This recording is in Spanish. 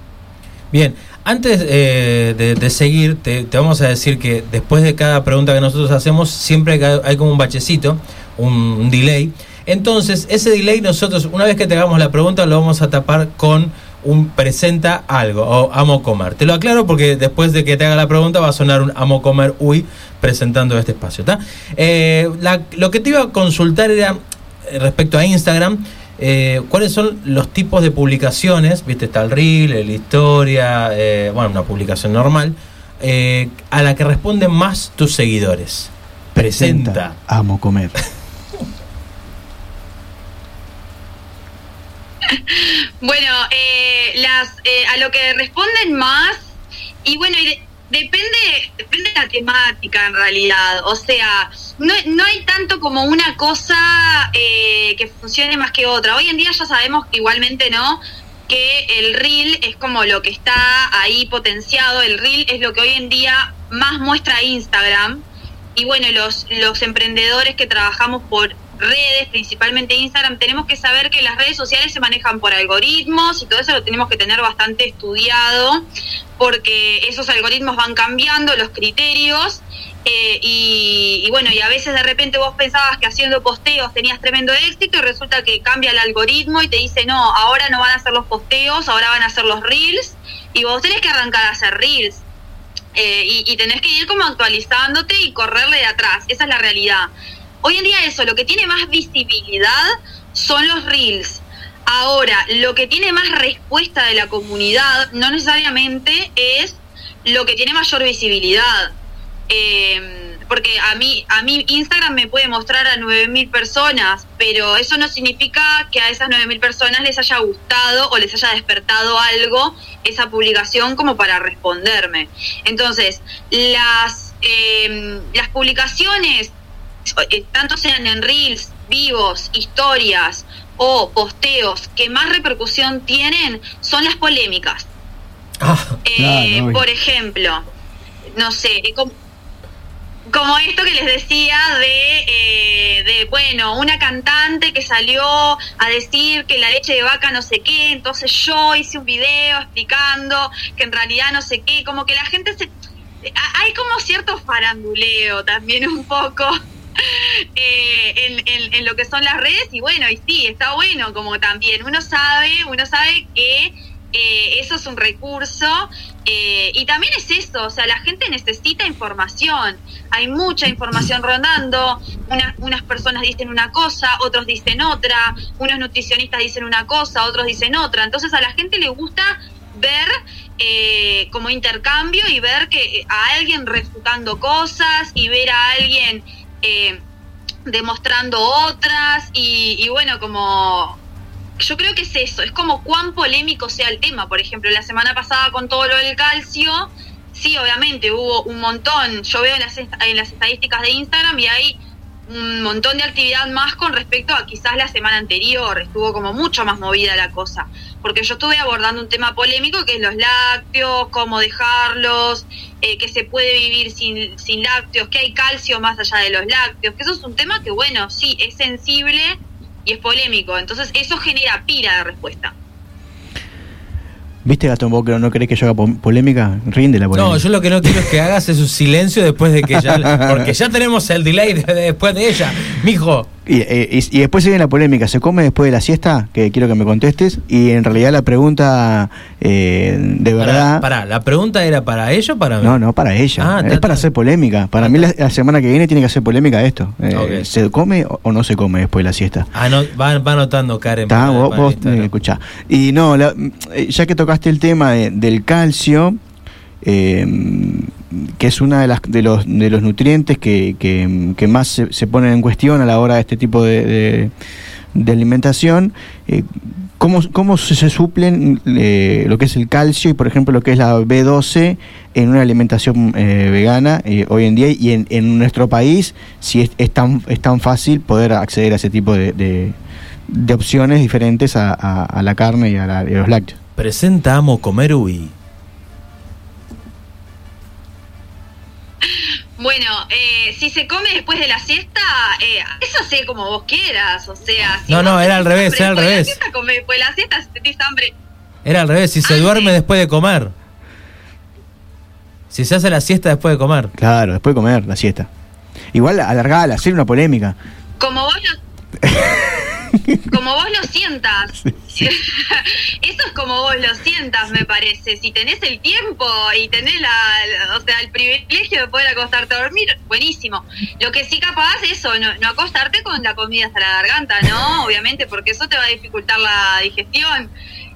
Bien, antes eh, de, seguir, te, vamos a decir que después de cada pregunta que nosotros hacemos, siempre hay, hay como un bachecito, un, un delay. Entonces, ese delay nosotros, una vez que te hagamos la pregunta, lo vamos a tapar con un presenta algo o amo comer. Te lo aclaro porque después de que te haga la pregunta va a sonar un amo comer uy presentando este espacio. Eh, la- lo que te iba a consultar era eh, respecto a Instagram. eh, ¿Cuáles son los tipos de publicaciones? Viste, está el reel, el historia, eh, bueno, una publicación normal, eh, a la que responden más tus seguidores. Presenta. Amo comer. Bueno, eh, las eh, a lo que responden más y bueno, depende depende de la temática en realidad. O sea, no, no hay tanto como una cosa eh, que funcione más que otra. Hoy en día ya sabemos que igualmente no que el reel es como lo que está ahí potenciado. El reel es lo que hoy en día más muestra Instagram. Y bueno, los, los emprendedores que trabajamos por redes, principalmente Instagram, tenemos que saber que las redes sociales se manejan por algoritmos y todo eso lo tenemos que tener bastante estudiado porque esos algoritmos van cambiando los criterios eh, y, y bueno, y a veces de repente vos pensabas que haciendo posteos tenías tremendo éxito y resulta que cambia el algoritmo y te dice, no, ahora no van a ser los posteos, ahora van a ser los reels y vos tenés que arrancar a hacer reels. Eh, y tenés que ir como actualizándote y correrle de atrás. Esa es la realidad. Hoy en día eso, lo que tiene más visibilidad son los reels. Ahora, lo que tiene más respuesta de la comunidad no necesariamente es lo que tiene mayor visibilidad. Eh, porque a mí, a mí Instagram me puede mostrar a 9.000 personas, pero eso no significa que a esas 9.000 personas les haya gustado o les haya despertado algo esa publicación como para responderme. Entonces, las, eh, las publicaciones, tanto sean en reels, vivos, historias o posteos que más repercusión tienen, son las polémicas. Eh, claro, por ejemplo, no sé, eh, com- como, esto que les decía de, eh, de, bueno, una cantante que salió a decir que la leche de vaca no sé qué, entonces yo hice un video explicando que en realidad no sé qué, como que la gente se... a- Hay como cierto faranduleo también un poco eh, en, lo que son las redes y bueno, y sí, está bueno como también uno sabe, uno sabe que eh, eso es un recurso eh, y también es eso, o sea, la gente necesita información, hay mucha información rondando, unas, unas personas dicen una cosa, otros dicen otra, unos nutricionistas dicen una cosa, otros dicen otra, entonces a la gente le gusta ver eh, como intercambio y ver que a alguien refutando cosas y ver a alguien eh, demostrando otras y, y bueno, como yo creo que es eso, es como cuán polémico sea el tema. Por ejemplo, la semana pasada con todo lo del calcio, sí, obviamente hubo un montón. Yo veo en las, en las estadísticas de Instagram y hay un montón de actividad más con respecto a quizás la semana anterior. Estuvo como mucho más movida la cosa. Porque yo estuve abordando un tema polémico que es los lácteos, cómo dejarlos, eh, que se puede vivir sin, sin lácteos, que hay calcio más allá de los lácteos. Que eso es un tema que, bueno, sí, es sensible y es polémico. Entonces eso genera pila de respuesta. ¿Viste, Gastón, vos no querés que yo haga po- polémica? Rinde la polémica. No, yo lo que no quiero es que hagas es un silencio después de que ya. Porque ya tenemos el delay de- de- después de ella. Mijo, Y, eh, y- y después sigue la polémica, ¿se come después de la siesta? Que quiero que me contestes. Y en realidad la pregunta eh, de verdad... pará, ¿la pregunta era para ella o para mí? No, no, para ella. Ah, es para hacer polémica. Para mí la, la semana que viene tiene que hacer polémica esto. Eh. ¿Se come o, no se come después de la siesta? Ah, no, va, va anotando Karen. Para- vos, para vos Instagram. eh, escuchá. Y no, la- eh, ya que tocaste el tema de- del calcio, eh, que es uno de, las, de, los, de los nutrientes que, que- más se, se ponen en cuestión a la hora de este tipo de, de- alimentación, eh, ¿cómo, cómo se, suplen eh, lo que es el calcio y, por ejemplo, lo que es la B12 en una alimentación eh, vegana eh, hoy en día y en, en nuestro país, si es, es tan, es tan fácil poder acceder a ese tipo de, de- de opciones diferentes a, a- la carne y a, la- y los lácteos? Presenta Amo Comer Uy. Bueno, eh, si se come después de la siesta, eh, eso sé como vos quieras. O sea, si No, no, era al revés, era al después de la revés. siesta, come después de la siesta, si tenés hambre. Era al revés, si se duerme después de comer. Si se hace la siesta después de comer. Claro, después de comer, la siesta. Igual alargada, hacer una polémica. Como vos lo, como vos lo sientas. Eso es como vos lo sientas, me parece. Si tenés el tiempo y tenés la, la- o sea, el privilegio de poder acostarte a dormir, buenísimo. Lo que sí capaz eso, no, no acostarte con la comida hasta la garganta, ¿no? Obviamente, porque eso te va a dificultar la digestión.